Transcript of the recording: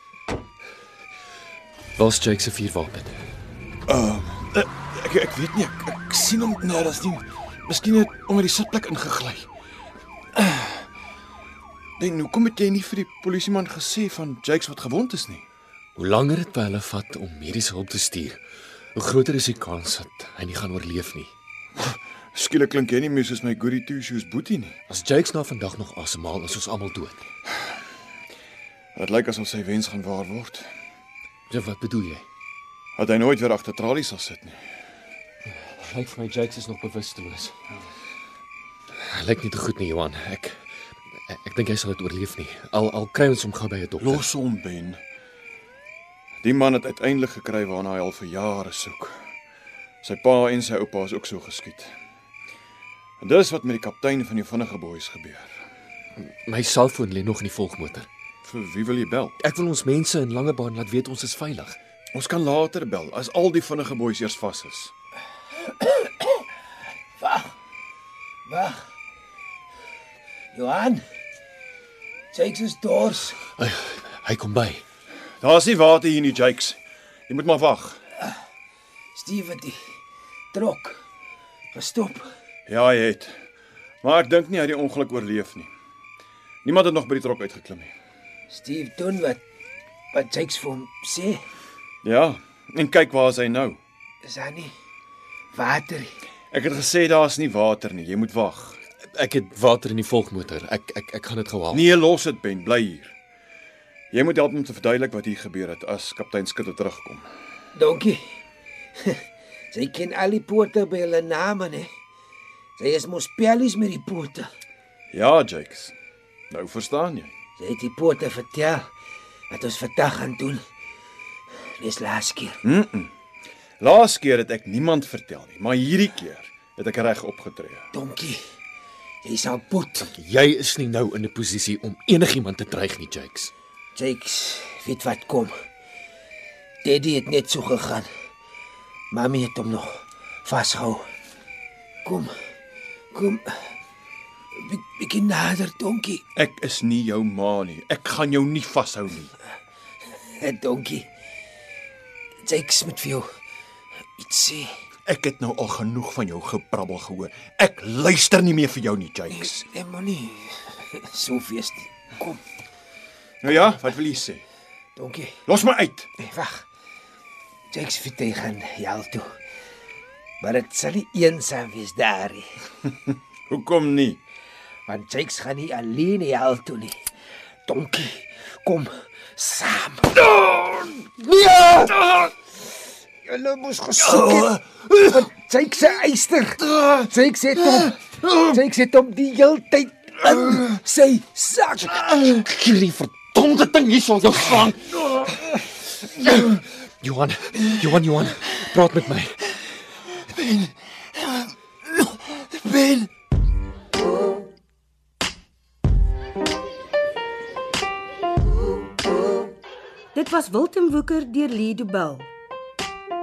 Waar's Jake se vuurwapen? Ek ek weet nie, ek, ek sien hom nêrens nie. Miskien het onder die sitplek ingegly. Dan hoekom het jy nie vir die polisieman gesê van Jakes wat gewond is nie? Hoe langer dit by hulle vat om mediese hulp te stuur, hoe groter is die kans dat hy nie gaan oorleef nie. Skielik klink jy nie meer soos my goody two shoes boetie nie. As Jake na vandag nog asemhaal, is ons almal dood. Dit lyk asof sy wens gaan waar word. Ja, wat bedoel jy? Dat hy nooit weer agter tralies sal sit nie. Lyk vir my Jake is nog bewusteloos. Hy lyk nie te goed nie, Johan. Ek ek, ek dink hy sal dit oorleef nie. Al al kry ons hom gou by 'n dokter. Los hom, Ben. Die man het uiteindelik gekry waarna hy al vir jare soek. Sy pa en sy oupa is ook so geskiet. En dis wat met die kaptein van die vinnige boeis gebeur. My selfoon lê nog in die volgmotor. Vir wie wil jy bel? Ek wil ons mense in Langebaan laat weet ons is veilig. Ons kan later bel as al die vinnige boeis eers vas is. Wag. Johan. Jakes is dors. Hy, hy kom by. Daar's nie water hier nie, Jakes. Jy moet maar wag. Steve het die trok gestop. Ja, hy het. Maar ek dink nie hy het die ongeluk oorleef nie. Niemand het nog by die trok uitgeklim nie. Steve doen wat wat Jakes vir hom sê. Ja, en kyk waar is hy nou? Is hy nie water nie. Ek het gesê daar's nie water nie. Jy moet wag. Ek het water in die volgmotor. Ek ek ek gaan dit gou haal. Nee, los dit Ben, bly hier. Jy moet help om te verduidelik wat hier gebeur het as kaptein Skutte terugkom. Donkie. Sy ken al die poorte by hulle name, hè. Sy is mos pellies met die poorte. Ja, Jakes. Nou verstaan jy. Sy het die poorte vertel wat ons vandag gaan doen. Dis laas keer. Laas keer het ek niemand vertel nie, maar hierdie keer het ek reg opgetree. Donkie. Jy sal boet. Jy is nie nou in 'n posisie om enigiemand te dreig nie, Jakes. Jakes Weet wat kom? Daddy het net so gegaan. Mamy het hom nog vasgehou. Kom. Kom. Bek begin nader, donkie. Ek is nie jou ma nie. Ek gaan jou nie vashou nie. Het donkie. Jakes met vir jou. Iets sê. Ek het nou al genoeg van jou geprabbel gehoor. Ek luister nie meer vir jou nie, Jakes. Nee, moenie. So fees. nie. Kom, Nou ja, wat wil jy sê? donkie. Los my uit. Nee, wag. Jakes vir te gaan jaal toe. Maar dit sal nie eensaam wees daar nie, Hoekom nie? want Jakes gaan nie alleen jaal toe nie. Donkie, kom saam. Nee! Hulle moes gesoek het. Ja. Want Jakes se eyster. Jakes het hom. Jakes het hom die heeltyd in sy sak. Hierdie verdomde ding hier sal jou vang. Johan, Johan, Johan, praat met my. Ben. Dit was Wilten Woeker deur Lee Du Bell.